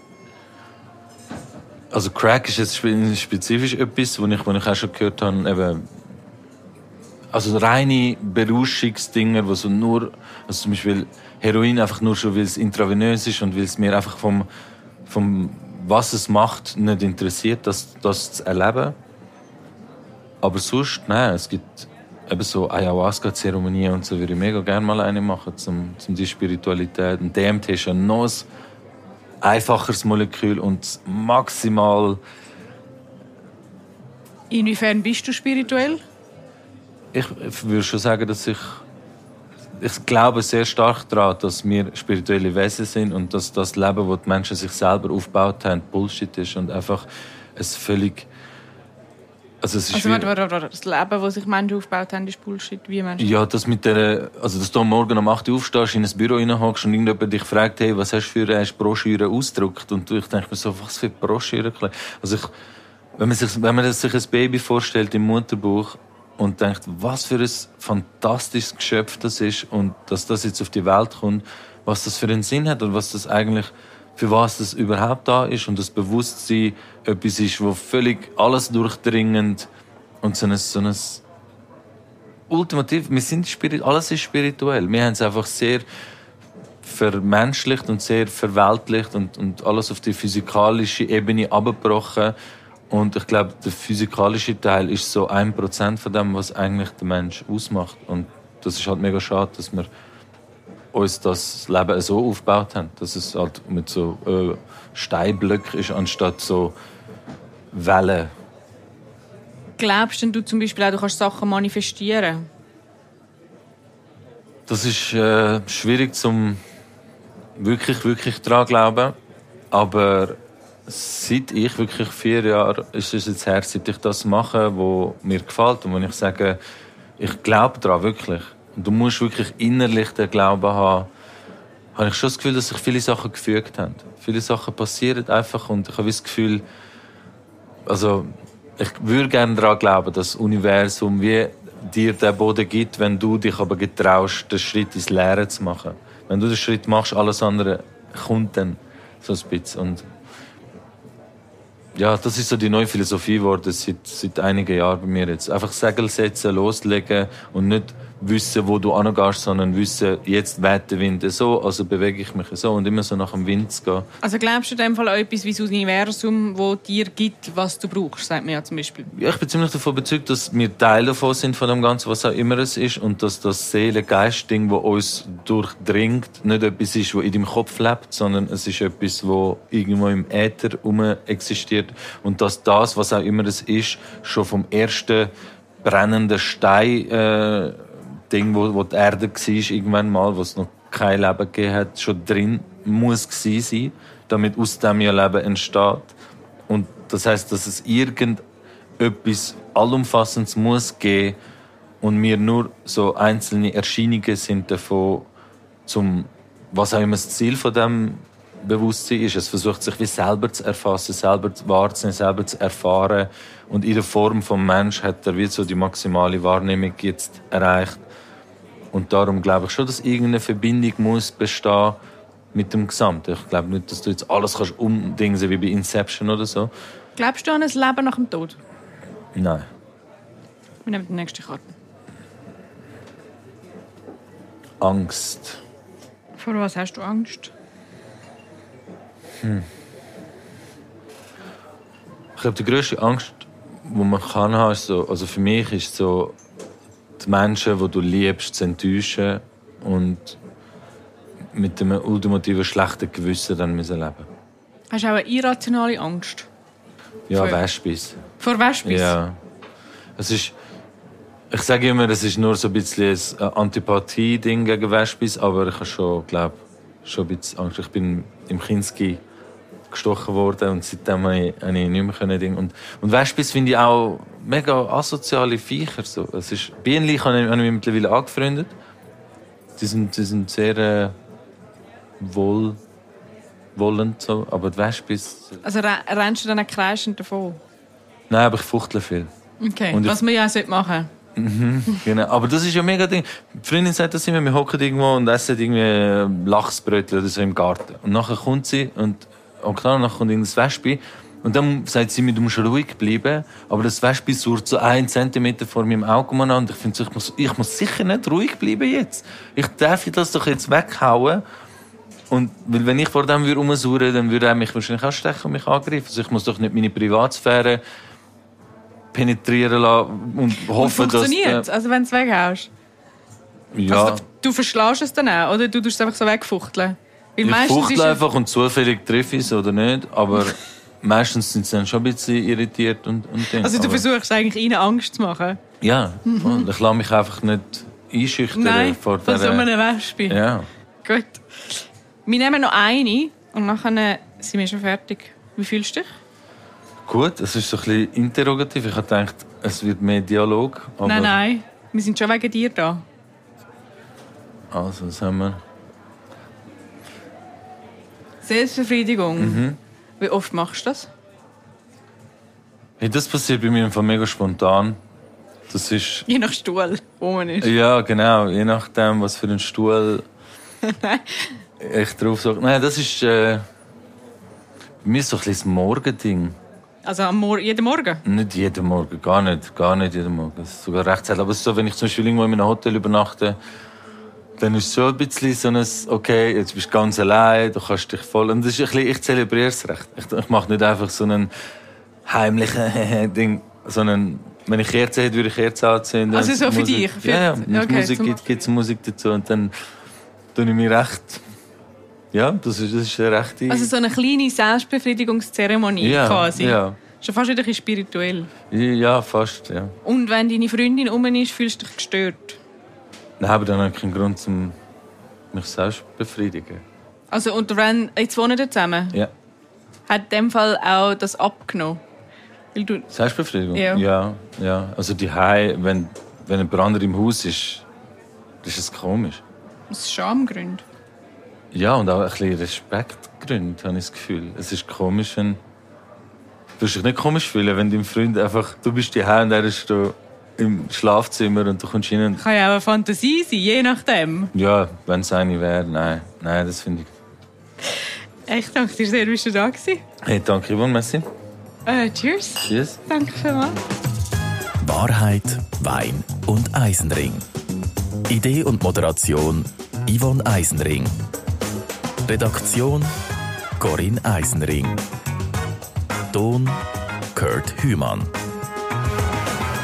Also Crack ist jetzt spezifisch etwas, was ich, was ich auch schon gehört habe, eben, also reine Berauschungsdinger, wo so nur, also zum Beispiel Heroin einfach nur schon, weil es intravenös ist und weil es mir einfach vom, vom was es macht, nicht interessiert, das, das zu erleben. Aber sonst, nein, es gibt eben so Ayahuasca-Zeremonien und so, würde ich mega gerne mal eine machen, zum, zum die Spiritualität. Und DMT ist ja noch einfacheres Molekül und maximal. Inwiefern bist du spirituell? Ich, würde schon sagen, dass ich ich glaube sehr stark daran, dass wir spirituelle Wesen sind und dass das Leben, das die Menschen sich selber aufgebaut haben, Bullshit ist und einfach ein völlig also, es ist also warte, warte, warte. das Leben, das sich Menschen aufgebaut haben, ist Bullshit. Wie Menschen? Ja, das mit der, also dass du am Morgen um 8 Uhr aufstehst, in ein Büro reinhockst und irgendjemand dich fragt, hey, was hast du für eine Broschüre ausgedruckt? Und ich denke mir so, was für Broschüre? Also ich, wenn man sich, wenn man sich ein Baby vorstellt im Mutterbuch und denkt, was für ein fantastisches Geschöpf das ist und dass das jetzt auf die Welt kommt, was das für einen Sinn hat und was das eigentlich für was das überhaupt da ist und das Bewusstsein etwas ist, wo völlig alles durchdringend und so ein, so ein ultimativ, wir sind spirit, alles ist spirituell. Wir haben es einfach sehr vermenschlicht und sehr verweltlicht und, und alles auf die physikalische Ebene abgebrochen. Und ich glaube, der physikalische Teil ist so ein Prozent von dem, was eigentlich der Mensch ausmacht. Und das ist halt mega schade, dass wir uns das Leben so aufgebaut haben, dass es halt mit so äh, Steinblöcken ist, anstatt so Wellen. Glaubst denn du zum Beispiel auch, du kannst Sachen manifestieren? Das ist äh, schwierig zum wirklich, wirklich daran glauben. Aber seit ich wirklich vier Jahre ist es jetzt her, seit ich das mache, wo mir gefällt und wo ich sage, ich glaube daran wirklich und du musst wirklich innerlich den Glauben haben, habe ich schon das Gefühl, dass sich viele Sachen gefügt haben. Viele Sachen passieren einfach und ich habe das Gefühl, also ich würde gerne daran glauben, dass das Universum wie dir den Boden gibt, wenn du dich aber getraust, den Schritt ins Leere zu machen. Wenn du den Schritt machst, alles andere kommt dann so ein bisschen. Und ja, das ist so die neue Philosophie geworden seit, seit einigen Jahren bei mir jetzt. Einfach Segel setzen, loslegen und nicht wissen, wo du angehst, sondern wissen, jetzt weht der Wind so, also bewege ich mich so und immer so nach dem Wind zu gehen. Also glaubst du in dem Fall an etwas wie das Universum, wo dir gibt, was du brauchst, sagt man ja zum Beispiel. Ja, ich bin ziemlich davon überzeugt, dass wir Teil davon sind von dem Ganzen, was auch immer es ist und dass das Seele-Geist-Ding, das uns durchdringt, nicht etwas ist, das in deinem Kopf lebt, sondern es ist etwas, das irgendwo im Äther herum existiert und dass das, was auch immer es ist, schon vom ersten brennenden Stein äh, Ding, wo, wo die Erde war, irgendwann mal, wo es noch kein Leben gegeben hat, schon drin muss gewesen sein, damit aus dem ja Leben entsteht. Und das heißt, dass es irgendetwas Allumfassendes muss geben und wir nur so einzelne Erscheinungen sind davon, zum, was auch immer das Ziel von dem Bewusstsein ist. Es versucht sich wie selber zu erfassen, selber wahrzunehmen, selber zu erfahren. Und in der Form vom Mensch hat er wie so die maximale Wahrnehmung jetzt erreicht. Und darum glaube ich schon, dass irgendeine Verbindung muss bestehen mit dem Gesamten. Ich glaube nicht, dass du jetzt alles kannst umdingsen wie bei Inception oder so. Glaubst du an ein Leben nach dem Tod? Nein. Wir nehmen die nächste Karte. Angst. Vor was hast du Angst? Ich glaube, die grösste Angst, die man kann haben, ist so, also für mich ist so, die Menschen, die du liebst, zu enttäuschen und mit einem ultimativen schlechten Gewissen dann müssen leben. Hast du auch eine irrationale Angst? Ja, Voll. Wespis. Vor Wespis? Ja. Es ist, ich sage immer, es ist nur so ein bisschen ein Antipathie-Ding gegen Wespis, aber ich habe schon, glaube schon ein bisschen Angst. Ich bin im Kinski gestochen worden und seitdem habe ich, habe ich nicht mehr können Ding. Und, und Wespis finde ich auch mega asoziale Viecher. So. Es ist, Bienen habe ich, habe ich mich mittlerweile angefreundet. Die sind, die sind sehr äh, wohl, wollend, so. aber die Wespis... Also re- rennst du dann kreischend davon? Nein, aber ich fuchtle viel. Okay, Und ich- was man ja auch sollte machen Genau. Aber das ist ja mega Ding. Die Freundin sagt das immer, wir hocken irgendwo und essen irgendwie Lachsbrötchen oder so im Garten. Und nachher kommt sie und, und klar, nachher kommt irgendein Wespe. Und dann sagt sie mir, du musst ruhig bleiben. Aber das Wespe surrt so einen Zentimeter vor meinem Auge an. Und ich finde, so, ich muss, ich muss sicher nicht ruhig bleiben jetzt. Ich darf das doch jetzt weghauen. Und, weil wenn ich vor dem würde rumsurren, dann würde er mich wahrscheinlich auch stechen und mich angreifen. Also ich muss doch nicht meine Privatsphäre penetrieren lassen und Und hoffen, dass... funktioniert Also wenn du es weghaust? Ja, Also, du verschlägst es dann auch, oder du tust es einfach so wegfuchteln? Weil ich fuchtle einfach und zufällig treffe ich es oder nicht, aber meistens sind sie dann schon ein bisschen irritiert und, und Ding. Also du aber, versuchst eigentlich ihnen Angst zu machen? Ja, voll. ich lasse mich einfach nicht einschüchtern Nein, vor von so der... einem Wespe. Ja. Gut. Wir nehmen noch eine und nachher sind wir schon fertig. Wie fühlst du dich? Gut, es ist so ein bisschen interrogativ. Ich habe gedacht, es wird mehr Dialog. Nein, nein. Wir sind schon wegen dir da. Also, was haben wir? Selbstbefriedigung. Mhm. Wie oft machst du das? Hey, das passiert bei mir einfach mega spontan. Das ist... Je nach Stuhl, wo man ist. Ja, genau. Je nachdem, was für ein Stuhl ich drauf sage. Nein, das ist äh, bei mir so ein bisschen das Morgending. Also am Mor jeden Morgen? Nicht jeden Morgen, gar nicht, gar nicht jeden Morgen. Es ist sogar recht selten. Aber so, wenn ich zum Beispiel irgendwo in einem Hotel übernachte, dann ist es schon ein bisschen so ein, okay, jetzt bist du ganz allein, du kannst dich voll... Und das ist ein bisschen, ich zelebriere es recht. Ich, ich mache nicht einfach so einen heimlichen Ding, sondern wenn ich Kerzen hätte, würde ich Kerzen anzünden. Also so für Musik- dich? Für- ja, ja. Okay, Musik gibt, gibt es Musik dazu. Und dann tue ich mich recht... Ja, das ist, das ist eine rechte... Also so eine kleine Selbstbefriedigungszeremonie ja, quasi. Ja. Schon fast wieder ein bisschen spirituell. ja, fast, ja. Und wenn deine Freundin um ist, fühlst du dich gestört. Nein, aber dann habe ich keinen Grund, um mich selbst zu befriedigen. Also und wenn jetzt wohnen ihr zusammen, Ja. hat in dem Fall auch das abgenommen. Weil du, Selbstbefriedigung? Ja. ja. ja. Also die Hai, wenn, wenn jemand anderes im Haus ist, ist es komisch. aus Schamgründen. Ja, und auch ein bisschen Respektgründe, habe ich das Gefühl. Es ist komisch, wenn... Du wirst dich nicht komisch fühlen, wenn dein Freund einfach... Du bist die Hai und er ist da im Schlafzimmer und du kommst rein Kann ja auch eine Fantasie sein, je nachdem. ja, wenn es eine wäre, nein, nein, das finde ich. Ich danke dir sehr, bist du da gewesen. Hey, danke, Yvonne, merci. Äh, cheers. Tschüss. Danke vielmals. Wahrheit, Wein und Eisenring. Idee und Moderation Yvonne Eisenring. Redaktion Corinne Eisenring. Ton Kurt Hümann.